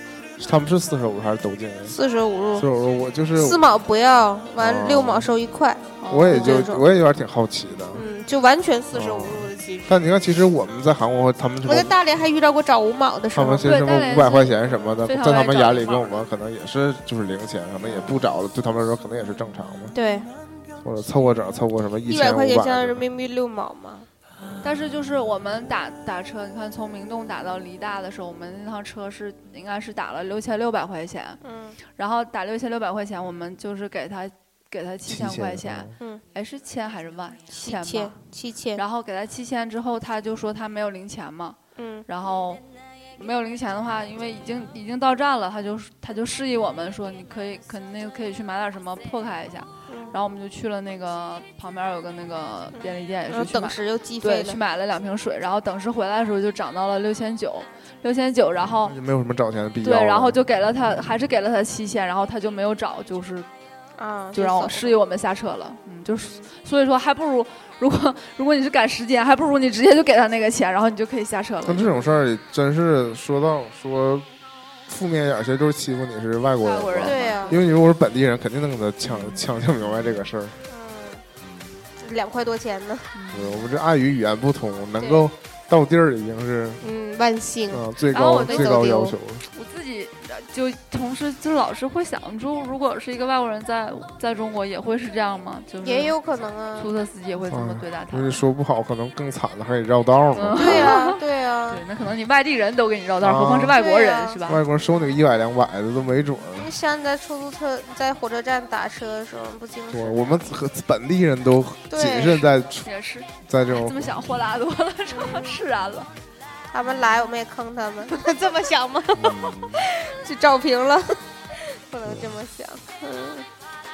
他们是四舍五入还是都进？四四舍五入舍，五入，我就是四毛不要，哦完六毛收一块，我也就这种我也有点挺好奇的。嗯，就完全四哦舍五入的机制。但你看，其实我们在韩国，他们这种我在大连还遇到过找五毛的时他们候，其实什么对大连五百块钱什么的，非在常他们眼爱里找跟我们可能也是就是零钱，可能也不找了，对他们来说可能也是正常嘛，对，或者凑个整，凑个什么一一百千五块百钱相当于人民币六毛嘛。但是就是我们打打车，你看从明洞打到梨大的时候，我们那趟车是应该是打了六千六百块钱，嗯然后打六千六百块钱，我们就是给他给他七七千块钱钱，，嗯，哎是千还是万？七千千吧。七千，然后给他七千之后，他就说他没有零钱嘛，嗯然后没有零钱的话，因为已经已经到站了，他就他就示意我们说，你可以肯定可以去买点什么破开一下。嗯然后我们就去了那个旁边有个那个便利店，也然是后去买等时又计费对去了，买了两瓶水，然后等时回来的时候就涨到了六千九，六千九，然后就没有什么找钱的嗯必要对，了。然后就给了他还是给了他七千，然后他就没有找，就是啊，嗯就让我示意我们下车了，嗯，就是所以说还不如如果如果你是赶时间，还不如你直接就给他那个钱，然后你就可以下车了。但这种事儿真是说到说负面一点儿，其实就是欺负你是外国人吧。外国人对呀，因为你如果是本地人，肯定能给他呛呛呛明白这个事儿。嗯，两块多钱呢，嗯对我们这碍于语言不通，能够到地儿已经是嗯，万幸，啊、最然后高我就最走高丢要求了。我自己呃就同时就老是会想，说如果是一个外国人在在中国也会是这样吗？就是也有可能啊，出租车司机也会这么对待他因。为嗯说不好，可能更惨了，还得绕道呢。嗯对呀对呀对，，那可能你外地人都给你绕道，啊何况是外国对人呀是吧？外国人收你个一百两百的都没准因为儿。像在出租车在火车站打车的时候，不经对，常我们和本地人都对谨慎在也是在这哎 这么种想，豁达多了， 这么释然了。他们来我们也坑他们，这么想吗？嗯 就照平了， 不能这么想，嗯。